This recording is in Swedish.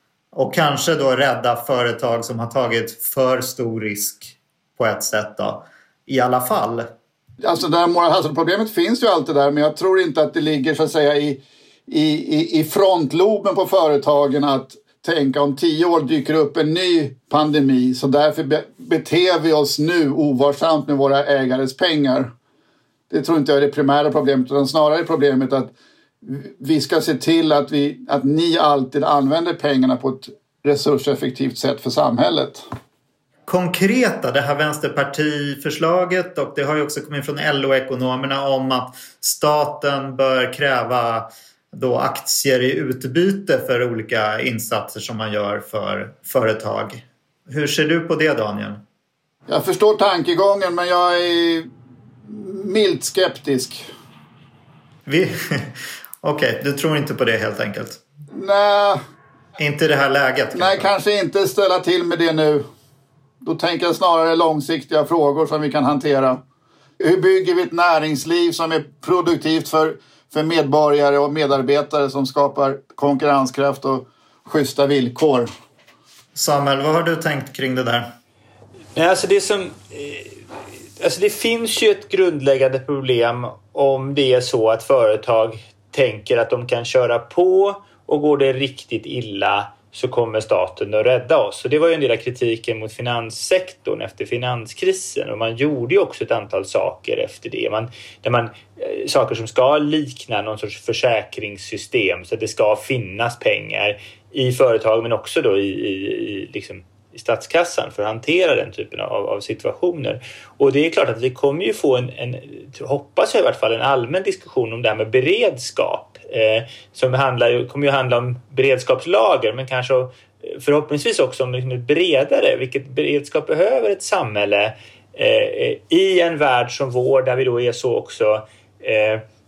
och kanske då rädda företag som har tagit för stor risk på ett sätt då, i alla fall? Alltså det här moral alltså, hazard-problemet finns ju alltid där men jag tror inte att det ligger så att säga i, i, i frontloben på företagen att tänka om tio år dyker upp en ny pandemi så därför beter vi oss nu ovarsamt med våra ägares pengar. Det tror inte jag är det primära problemet utan snarare problemet att vi ska se till att, vi, att ni alltid använder pengarna på ett resurseffektivt sätt för samhället. Konkreta, det här vänsterpartiförslaget och det har ju också kommit från LO-ekonomerna om att staten bör kräva då aktier i utbyte för olika insatser som man gör för företag. Hur ser du på det Daniel? Jag förstår tankegången men jag är milt skeptisk. Vi... Okej, okay, du tror inte på det helt enkelt? Nej. Inte i det här läget? Kanske. Nej, kanske inte ställa till med det nu. Då tänker jag snarare långsiktiga frågor som vi kan hantera. Hur bygger vi ett näringsliv som är produktivt för för medborgare och medarbetare som skapar konkurrenskraft och schyssta villkor. Samuel, vad har du tänkt kring det där? Nej, alltså det som... Eh, alltså det finns ju ett grundläggande problem om det är så att företag tänker att de kan köra på och går det riktigt illa så kommer staten att rädda oss. Och det var ju en del av kritiken mot finanssektorn efter finanskrisen och man gjorde ju också ett antal saker efter det. Man, där man, eh, saker som ska likna någon sorts försäkringssystem så att det ska finnas pengar i företag men också då i, i, i liksom i statskassan för att hantera den typen av, av, situationer. Och det är klart att vi kommer ju få en, en, hoppas jag i vart fall, en allmän diskussion om det här med beredskap eh, som handlar, kommer ju handla om beredskapslager men kanske eh, förhoppningsvis också om liksom ett bredare, vilket beredskap behöver ett samhälle eh, eh, i en värld som vår där vi då är så också eh,